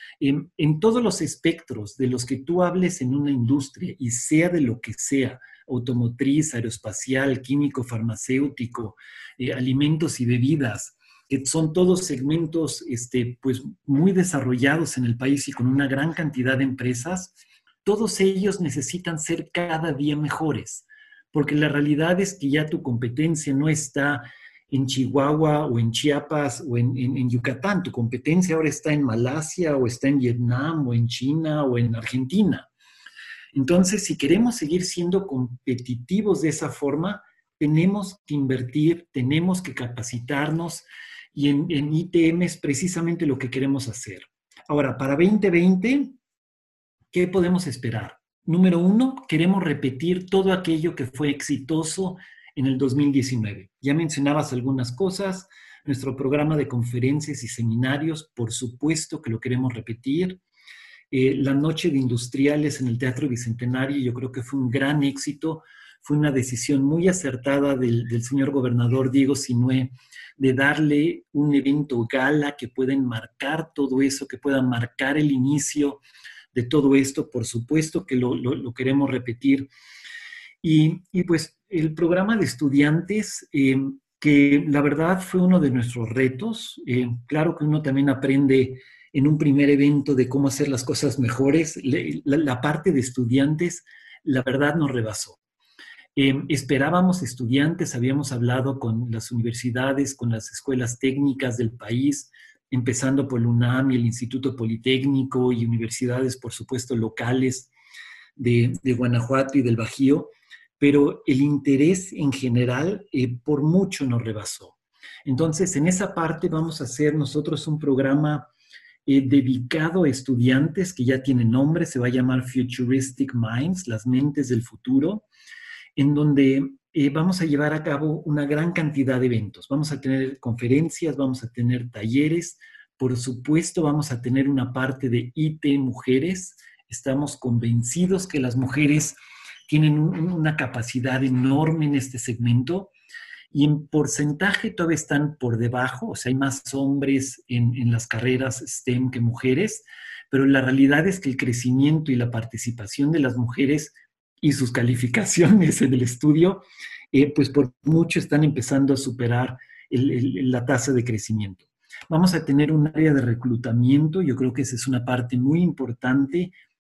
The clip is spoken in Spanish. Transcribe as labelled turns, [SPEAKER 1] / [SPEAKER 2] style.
[SPEAKER 1] En, en, todos los espectros de los que tú hables en una industria y sea de lo que sea, automotriz, aeroespacial, químico, farmacéutico, eh, alimentos y bebidas, que son todos segmentos este, pues, muy desarrollados en el país y con una gran cantidad de empresas, todos ellos necesitan ser cada día mejores, porque la realidad es que ya tu competencia no está en Chihuahua o en Chiapas o en, Yucatán, tu competencia ahora está en Malasia o está en Vietnam o en China o en Argentina. Entonces, si queremos seguir siendo competitivos de esa forma, tenemos que invertir, tenemos que capacitarnos y en, en ITM es precisamente lo que queremos hacer. Ahora, para 2020 ¿Qué podemos esperar? Número uno, queremos repetir todo aquello que fue exitoso en el 2019. Ya mencionabas algunas cosas, nuestro programa de conferencias y seminarios, por supuesto que lo queremos repetir. Eh, la noche de industriales en el Teatro Bicentenario, yo creo que fue un gran éxito, fue una decisión muy acertada del, señor gobernador Diego Sinué de darle un evento gala que pueda enmarcar todo eso, que pueda marcar el inicio de todo esto, por supuesto que lo, queremos repetir. Y, pues el programa de estudiantes, eh, que la verdad fue uno de nuestros retos, eh, claro que uno también aprende en un primer evento de cómo hacer las cosas mejores, la, parte de estudiantes, la verdad nos rebasó. Eh, esperábamos estudiantes, habíamos hablado con las universidades, con las escuelas técnicas del país, empezando por el UNAM y el Instituto Politécnico y universidades, por supuesto, locales de, Guanajuato y del Bajío, pero el interés en general eh, por mucho nos rebasó. Entonces, en esa parte vamos a hacer nosotros un programa eh, dedicado a estudiantes que ya tiene nombre, se va a llamar Futuristic Minds, las mentes del futuro, en donde eh, vamos a llevar a cabo una gran cantidad de eventos. Vamos a tener conferencias, vamos a tener talleres, por supuesto vamos a tener una parte de IT mujeres. Estamos convencidos que las mujeres tienen una capacidad enorme en este segmento y en porcentaje todavía están por debajo, o sea, hay más hombres en, en las carreras STEM que mujeres, pero la realidad es que el crecimiento y la participación de las mujeres y sus calificaciones en el estudio, eh, pues por mucho están empezando a superar la tasa de crecimiento. Vamos a tener un área de reclutamiento, yo creo que esa es una parte muy importante